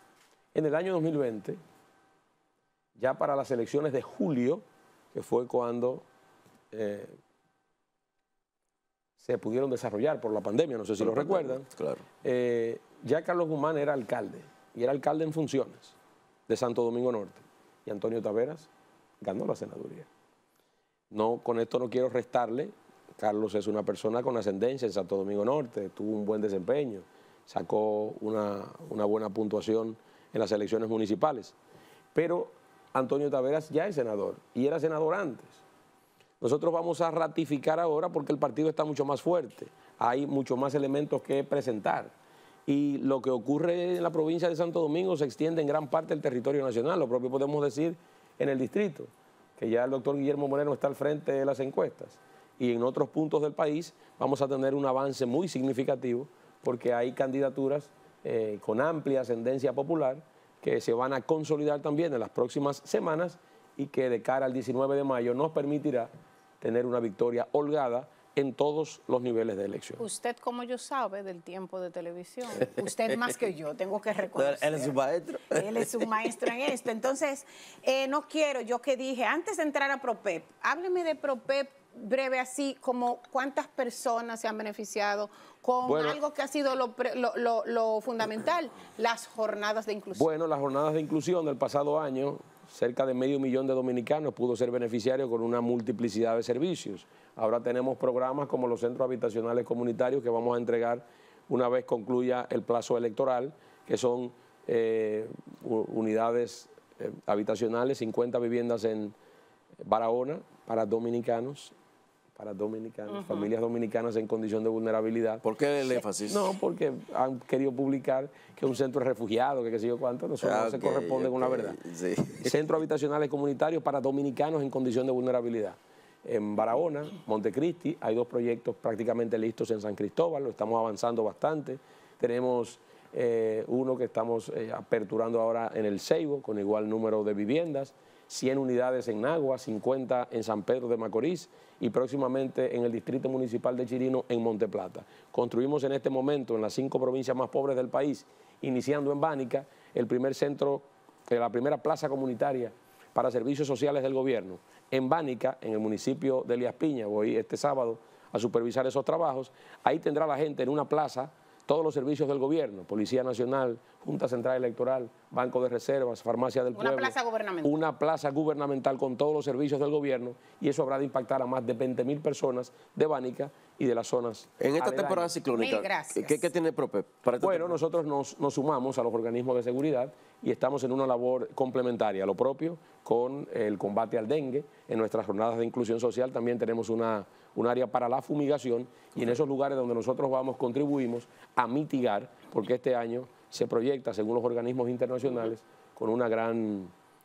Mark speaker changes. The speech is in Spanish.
Speaker 1: en el año 2020, ya para las elecciones de julio, que fue cuando eh, se pudieron desarrollar por la pandemia, no sé si lo recuerdan,
Speaker 2: claro.
Speaker 1: Eh, ya Carlos Guzmán era alcalde y era alcalde en funciones de Santo Domingo Norte. Y Antonio Taveras ganó la senaduría. No, con esto no quiero restarle. Carlos es una persona con ascendencia en Santo Domingo Norte, tuvo un buen desempeño, sacó una, una buena puntuación en las elecciones municipales. Pero Antonio Taveras ya es senador y era senador antes. Nosotros vamos a ratificar ahora porque el partido está mucho más fuerte. Hay muchos más elementos que presentar y lo que ocurre en la provincia de Santo Domingo se extiende en gran parte del territorio nacional, lo propio podemos decir en el distrito, que ya el doctor Guillermo Moreno está al frente de las encuestas y en otros puntos del país vamos a tener un avance muy significativo porque hay candidaturas eh, con amplia ascendencia popular que se van a consolidar también en las próximas semanas y que de cara al 19 de mayo nos permitirá tener una victoria holgada en todos los niveles de elección.
Speaker 3: Usted, como yo sabe del tiempo de televisión, usted más que yo, tengo que reconocer.
Speaker 2: Él es un maestro.
Speaker 3: Él es un maestro en esto. Entonces, eh, no quiero, yo que dije, antes de entrar a ProPEP, hábleme de ProPEP breve así, como cuántas personas se han beneficiado con algo que ha sido lo, lo, fundamental, las jornadas de inclusión.
Speaker 1: Bueno, las jornadas de inclusión del pasado año cerca de medio millón de dominicanos pudo ser beneficiario con una multiplicidad de servicios. Ahora tenemos programas como los centros habitacionales comunitarios que vamos a entregar una vez concluya el plazo electoral, que son eh, unidades eh, habitacionales, 50 viviendas en Barahona para dominicanos, para dominicanos, familias dominicanas en condición de vulnerabilidad.
Speaker 2: ¿Por qué el énfasis?
Speaker 1: No, porque han querido publicar que un centro de refugiados, que qué sé yo cuánto, no, no se corresponde con la verdad. Sí. Centros habitacionales comunitarios para dominicanos en condición de vulnerabilidad. En Barahona, Montecristi, hay dos proyectos prácticamente listos en San Cristóbal, lo estamos avanzando bastante. Tenemos eh, uno que estamos eh, aperturando ahora en el Ceibo, con igual número de viviendas. 100 unidades en Nagua, 50 en San Pedro de Macorís y próximamente en el Distrito Municipal de Chirino en Monteplata. Construimos en este momento en las cinco provincias más pobres del país, iniciando en Bánica, el primer centro, eh, la primera plaza comunitaria para servicios sociales del gobierno. En Bánica, en el municipio de Elías Piña, voy este sábado a supervisar esos trabajos, ahí tendrá la gente en una plaza todos los servicios del gobierno, Policía Nacional, Junta Central Electoral, Banco de Reservas, Farmacia del
Speaker 3: Una
Speaker 1: Pueblo.
Speaker 3: plaza gubernamental.
Speaker 1: Una plaza gubernamental con todos los servicios del gobierno y eso habrá de impactar a más de 20 mil personas de Bánica y de las zonas.
Speaker 2: En esta
Speaker 1: aledañas.
Speaker 2: temporada ciclónica,
Speaker 3: Mil gracias.
Speaker 2: ¿qué, qué tiene PROPEP? para esta
Speaker 1: Bueno,
Speaker 2: temporada?
Speaker 1: nosotros nos, nos sumamos a los organismos de seguridad y estamos en una labor complementaria, lo propio con el combate al dengue. En nuestras jornadas de inclusión social también tenemos una, un área para la fumigación y en esos lugares donde nosotros vamos contribuimos a mitigar, porque este año se proyecta, según los organismos internacionales, con una gran